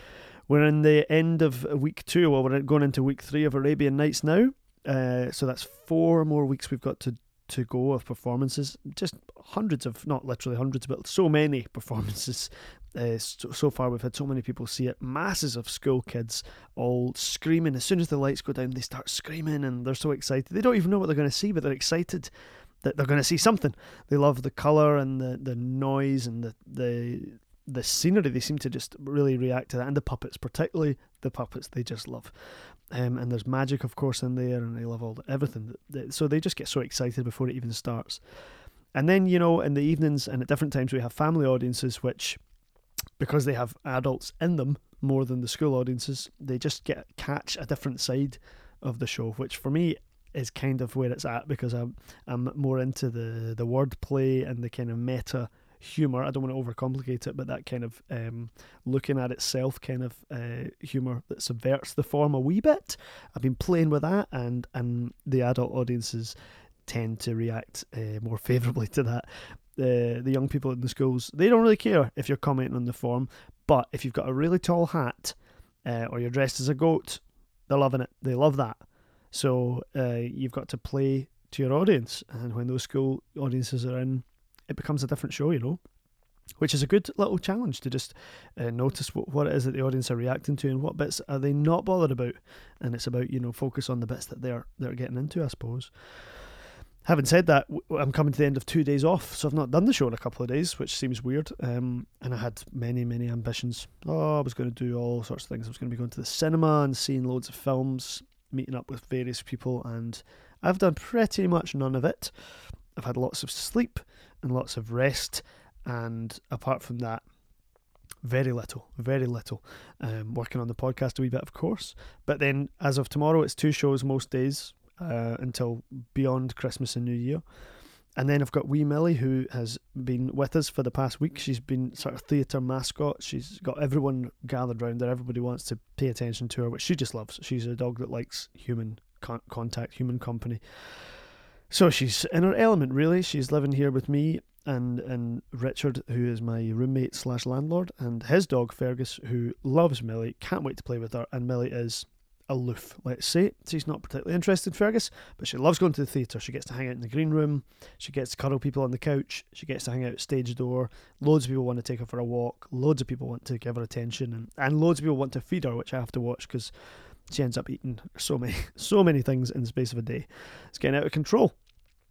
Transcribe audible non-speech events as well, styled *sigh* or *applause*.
We're in the end of week two, or we're going into week three of Arabian Nights now. Uh, so that's four more weeks we've got to to go of performances. Just hundreds of, not literally hundreds, but so many *laughs* performances. Uh, so, so far, we've had so many people see it. Masses of school kids all screaming. As soon as the lights go down, they start screaming and they're so excited. They don't even know what they're going to see, but they're excited that they're going to see something. They love the colour and the, the noise and the, the the scenery. They seem to just really react to that, and the puppets, particularly the puppets, they just love. Um, and there's magic, of course, in there, and they love all the, everything. that- that- So they just get so excited before it even starts. And then you know, in the evenings and at different times, we have family audiences, which because they have adults in them more than the school audiences, they just get catch a different side of the show, which for me is kind of where it's at because I'm I'm more into the the wordplay and the kind of meta humor. I don't want to overcomplicate it, but that kind of um, looking at itself kind of uh, humor that subverts the form a wee bit. I've been playing with that, and and the adult audiences tend to react uh, more *laughs* favourably to that. The the young people in the schools they don't really care if you're commenting on the form, but if you've got a really tall hat uh, or you're dressed as a goat, they're loving it. They love that. So uh, you've got to play to your audience, and when those school audiences are in, it becomes a different show, you know. Which is a good little challenge to just uh, notice what, what it is that the audience are reacting to and what bits are they not bothered about, and it's about you know focus on the bits that they're they're getting into, I suppose. Having said that, w- I'm coming to the end of two days off, so I've not done the show in a couple of days, which seems weird. Um, and I had many, many ambitions. Oh, I was going to do all sorts of things. I was going to be going to the cinema and seeing loads of films, meeting up with various people, and I've done pretty much none of it. I've had lots of sleep and lots of rest, and apart from that, very little, very little. Um, working on the podcast a wee bit, of course, but then as of tomorrow, it's two shows most days uh, until beyond Christmas and New Year. And then I've got Wee Millie, who has been with us for the past week. She's been sort of theatre mascot. She's got everyone gathered round her. Everybody wants to pay attention to her, which she just loves. She's a dog that likes human con- contact, human company. So she's in her element, really. She's living here with me and and Richard, who is my roommate slash landlord, and his dog Fergus, who loves Millie, can't wait to play with her, and Millie is aloof. Let's say she's not particularly interested in Fergus, but she loves going to the theatre. She gets to hang out in the green room. She gets to cuddle people on the couch. She gets to hang out at stage door. Loads of people want to take her for a walk. Loads of people want to give her attention, and, and loads of people want to feed her, which I have to watch because she ends up eating so many *laughs* so many things in the space of a day. It's getting out of control.